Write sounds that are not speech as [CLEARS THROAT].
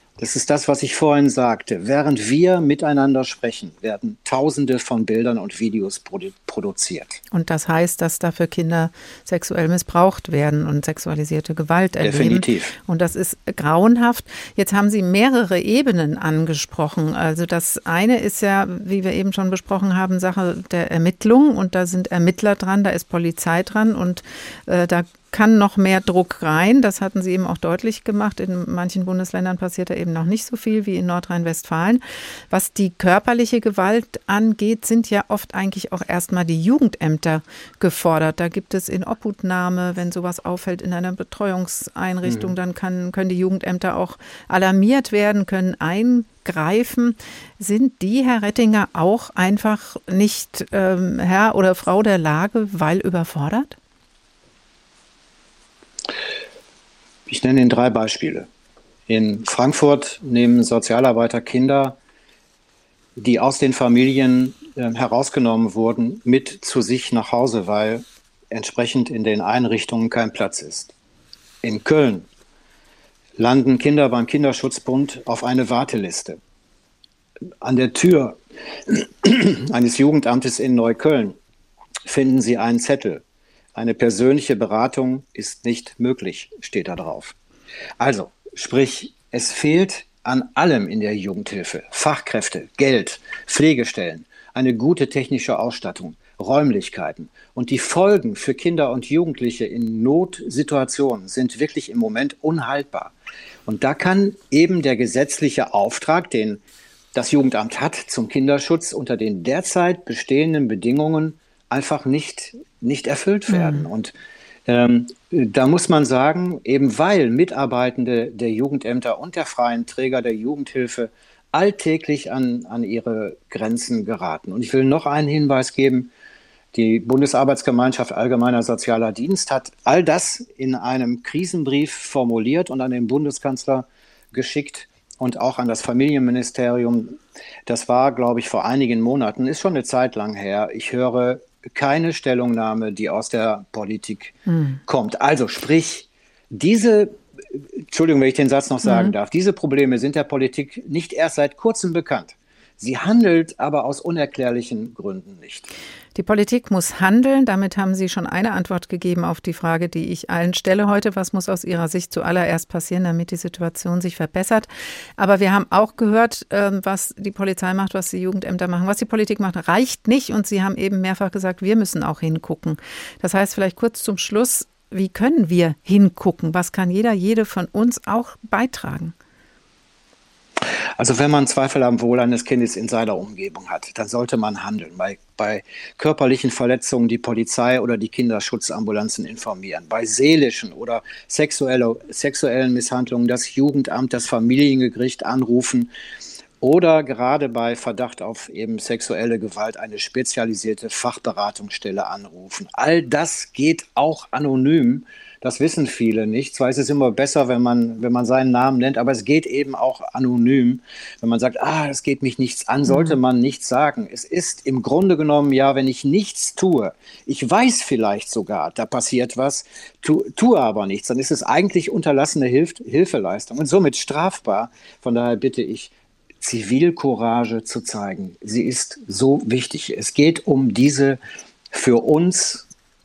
das ist das, was ich vorhin sagte. Während wir miteinander sprechen, werden Tausende von Bildern und Videos produ produziert. Und das heißt, dass dafür Kinder sexuell missbraucht werden und sexualisierte Gewalt erleben. Definitiv. Und das ist grauenhaft. Jetzt haben Sie mehrere Ebenen angesprochen. Also das eine ist ja, wie wir eben schon besprochen haben, Sache der Ermittlung. Und da sind Ermittler dran, da ist Polizei dran und äh, da kann noch mehr Druck rein. Das hatten Sie eben auch deutlich gemacht. In manchen Bundesländern passiert da eben noch nicht so viel wie in Nordrhein-Westfalen. Was die körperliche Gewalt angeht, sind ja oft eigentlich auch erstmal die Jugendämter gefordert. Da gibt es in Obhutnahme, wenn sowas auffällt in einer Betreuungseinrichtung, mhm. dann kann, können die Jugendämter auch alarmiert werden, können eingreifen. Sind die, Herr Rettinger, auch einfach nicht ähm, Herr oder Frau der Lage, weil überfordert? Ich nenne Ihnen drei Beispiele. In Frankfurt nehmen Sozialarbeiter Kinder, die aus den Familien äh, herausgenommen wurden, mit zu sich nach Hause, weil entsprechend in den Einrichtungen kein Platz ist. In Köln landen Kinder beim Kinderschutzbund auf eine Warteliste. An der Tür [CLEARS THROAT] eines Jugendamtes in Neukölln finden Sie einen Zettel. Eine persönliche Beratung ist nicht möglich, steht da drauf. Also, sprich, es fehlt an allem in der Jugendhilfe. Fachkräfte, Geld, Pflegestellen, eine gute technische Ausstattung, Räumlichkeiten. Und die Folgen für Kinder und Jugendliche in Notsituationen sind wirklich im Moment unhaltbar. Und da kann eben der gesetzliche Auftrag, den das Jugendamt hat zum Kinderschutz unter den derzeit bestehenden Bedingungen einfach nicht, nicht erfüllt werden. Mhm. Und ähm, da muss man sagen, eben weil Mitarbeitende der Jugendämter und der freien Träger der Jugendhilfe alltäglich an, an ihre Grenzen geraten. Und ich will noch einen Hinweis geben. Die Bundesarbeitsgemeinschaft Allgemeiner Sozialer Dienst hat all das in einem Krisenbrief formuliert und an den Bundeskanzler geschickt und auch an das Familienministerium. Das war, glaube ich, vor einigen Monaten, ist schon eine Zeit lang her. Ich höre keine Stellungnahme, die aus der Politik mhm. kommt. Also sprich, diese, Entschuldigung, wenn ich den Satz noch sagen mhm. darf, diese Probleme sind der Politik nicht erst seit kurzem bekannt. Sie handelt aber aus unerklärlichen Gründen nicht. Die Politik muss handeln. Damit haben Sie schon eine Antwort gegeben auf die Frage, die ich allen stelle heute. Was muss aus Ihrer Sicht zuallererst passieren, damit die Situation sich verbessert? Aber wir haben auch gehört, ähm, was die Polizei macht, was die Jugendämter machen, was die Politik macht, reicht nicht. Und Sie haben eben mehrfach gesagt, wir müssen auch hingucken. Das heißt, vielleicht kurz zum Schluss, wie können wir hingucken? Was kann jeder, jede von uns auch beitragen? Also wenn man Zweifel am Wohl eines Kindes in seiner Umgebung hat, dann sollte man handeln. Bei, bei körperlichen Verletzungen die Polizei oder die Kinderschutzambulanzen informieren. Bei seelischen oder sexuelle, sexuellen Misshandlungen das Jugendamt, das Familiengericht anrufen oder gerade bei Verdacht auf eben sexuelle Gewalt eine spezialisierte Fachberatungsstelle anrufen. All das geht auch anonym das wissen viele nicht. Zwar ist es immer besser, wenn man, wenn man seinen Namen nennt, aber es geht eben auch anonym. Wenn man sagt, ah, es geht mich nichts an, sollte mhm. man nichts sagen. Es ist im Grunde genommen, ja, wenn ich nichts tue, ich weiß vielleicht sogar, da passiert was, tu, tue aber nichts, dann ist es eigentlich unterlassene Hilf Hilfeleistung und somit strafbar. Von daher bitte ich, Zivilcourage zu zeigen. Sie ist so wichtig. Es geht um diese für uns